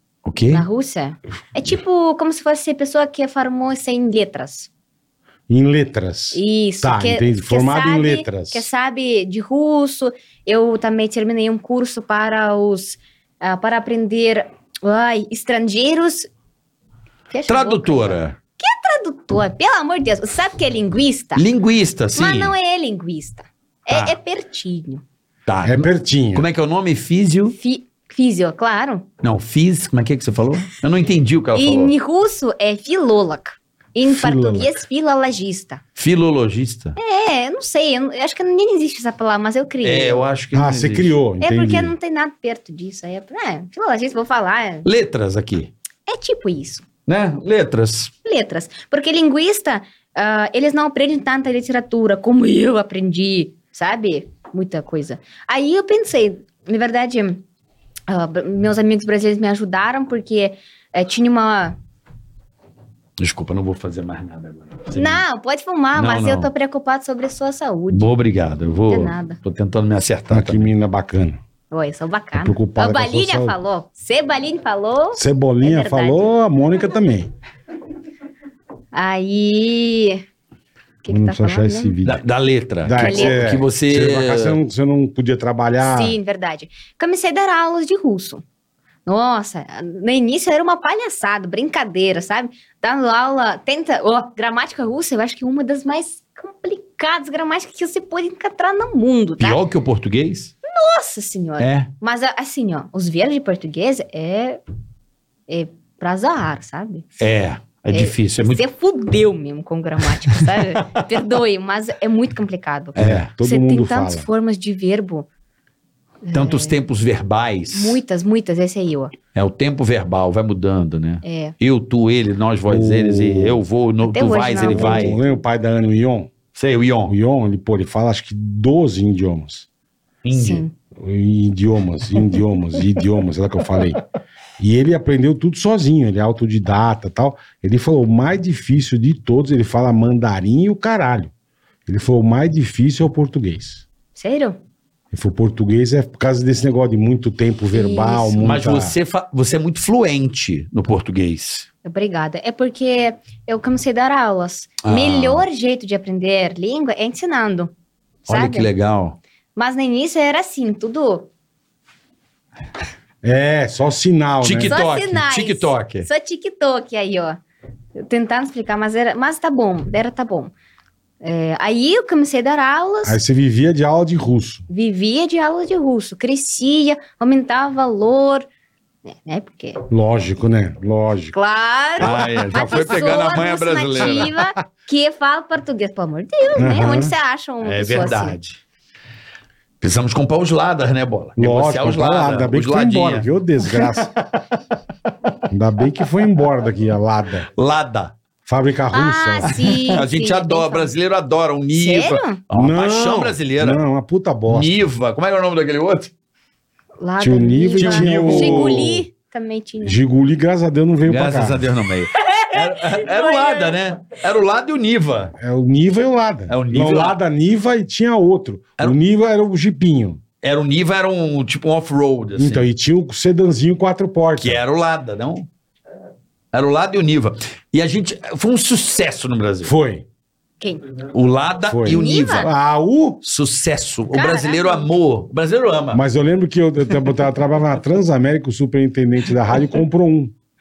O quê? na Rússia, é tipo como se fosse pessoa que formou-se em letras. Em letras. Isso. Tá, que, entendi. que Formado em sabe- letras. Que sabe de russo. Eu também terminei um curso para os... ah, para aprender... Ai, estrangeiros... Fecha a Tradutora. tradutor, pelo amor de Deus. Você sabe que é linguista? Linguista, sim. Mas não é linguista. É, Tá. é pertinho. Tá. É pertinho. Como é que é o nome? Físio? Fi, físio, claro. Não, Fis, como é que, é que você falou? Eu não entendi o que ela E falou. em russo é filólogo. Em Filólogo. português, filologista. Filologista. É, eu não sei. eu não- eu acho que nem existe essa palavra, mas eu criei. É, eu acho que. Ah, não você existe. criou, É entendi. porque não tem nada perto disso. Aí, é, é, filologista, vou falar. É, Letras aqui. é tipo isso. Né? Letras. Letras. Porque linguista, ah, eles não aprendem tanta literatura como eu aprendi, sabe? Muita coisa. Aí eu pensei, na verdade, ah, br- meus amigos brasileiros me ajudaram porque eh, tinha uma. Desculpa, não vou fazer mais nada agora. Você Não, pode fumar, Não, mas eu não. tô preocupado sobre a sua me- saúde. Bom, obrigado. Eu vou. De nada. Tô tentando me acertar. tá? Ah, que também. menina bacana. Olha, sou bacana. preocupada a com a sua Balinha saúde. falou. Cebaline falou. Cebolinha É verdade. falou, a Mônica também. Aí. O que, que não tá precisa falando? achar esse mesmo? vídeo. Da, da letra. Dá, que, é, que Você, você. é vai pra cá, você, não, você não podia trabalhar. Sim, verdade. Comecei a dar aulas de russo. Nossa, no início era uma palhaçada, brincadeira, sabe? Dando aula, tenta. ó, gramática russa, eu acho que é uma das mais complicadas gramáticas que você pode encontrar no mundo, tá? Pior que o português? Nossa senhora. É. Mas a- assim, ó, os verbos de português é. é pra azar, sabe? É. É difícil. É muito. Você fudeu mesmo com gramática, sabe? Perdoe, mas é muito complicado. É, todo você mundo tem fala. tantas formas de verbo, É. Tantos tempos verbais. muitas, muitas, esse aí, ó. É o tempo verbal, vai mudando, né? É. Eu, tu, ele, nós, vós, O- eles, e eu vou, no- Até tu hoje vais, não né? ele aprendi. vai. Não lembra Tá o pai da Ana, o Ion? Sei, o O Ion. Ion, ele, pô, ele fala acho que 12 idiomas. Índio. Sim. Idiomas, idiomas, idiomas, sei lá que eu falei. E ele aprendeu tudo sozinho, ele é autodidata e tal. Ele falou, o mais difícil de todos, ele fala mandarim e o caralho. Ele falou, o mais difícil é o português. Sério? Ele falou, português é por causa desse negócio de muito tempo verbal, Isso. muita... Mas você, fa- você é muito fluente no português. Obrigada. É porque eu comecei a dar aulas. Ah. Melhor jeito de aprender língua é ensinando. Sabe? Olha que legal. Mas no início era assim, tudo. É, só sinal, né? TikTok. Só sinais. TikTok. Só TikTok aí, ó. Eu Tentando explicar, mas era, mas tá bom, era tá bom. É, aí eu comecei a dar aulas, Aí você vivia de aula de russo. vivia de aula de russo, crescia, aumentava valor, né, né? Porque, Lógico, né? Lógico. claro, Ah, é, já foi pegando a manha pessoa brasileira. nativa que fala português, pelo amor de Deus, né? Aham. Onde você acha uma É pessoa assim? verdade. Precisamos comprar os ladas, né, Bola? Negociar Lógico, os tá lá, ladas, ainda bem os que foi embora, ladinha. viu? Desgraça. ainda bem que foi embora daqui, a Lada. Lada. Fábrica Ah, russa. sim. né? A gente sim, adora, bem brasileiro adora um Niva. Sério? Ó, a paixão brasileira. Não, é uma puta bosta. Niva. Como é que é o nome daquele outro? falado. Lá Tinha um o da nível e Niva, tinha o- Giguli também tinha. Giguli, graças a Deus, não veio pra é. Graças cá. a Deus no meio. Era, era o Lada, né? Era o Lada e o Niva. É o Niva e o Lada. É o Niva Não, e o Lada, Niva e tinha outro. Era O o- Niva era o jipinho. Era o Niva, era um tipo um off-road, assim. Então, e tinha o sedanzinho quatro portas. Que é. era o Lada, não? Era o Lada e o Niva. E a gente. Foi um sucesso no Brasil. Foi. Quem? O Lada Foi. e o Niva? Niva. Ah, o... Sucesso. O Caraca. brasileiro amou. O brasileiro ama. Mas eu lembro que eu, eu, tava- eu trabalhava na Transamérica, o superintendente da rádio comprou um.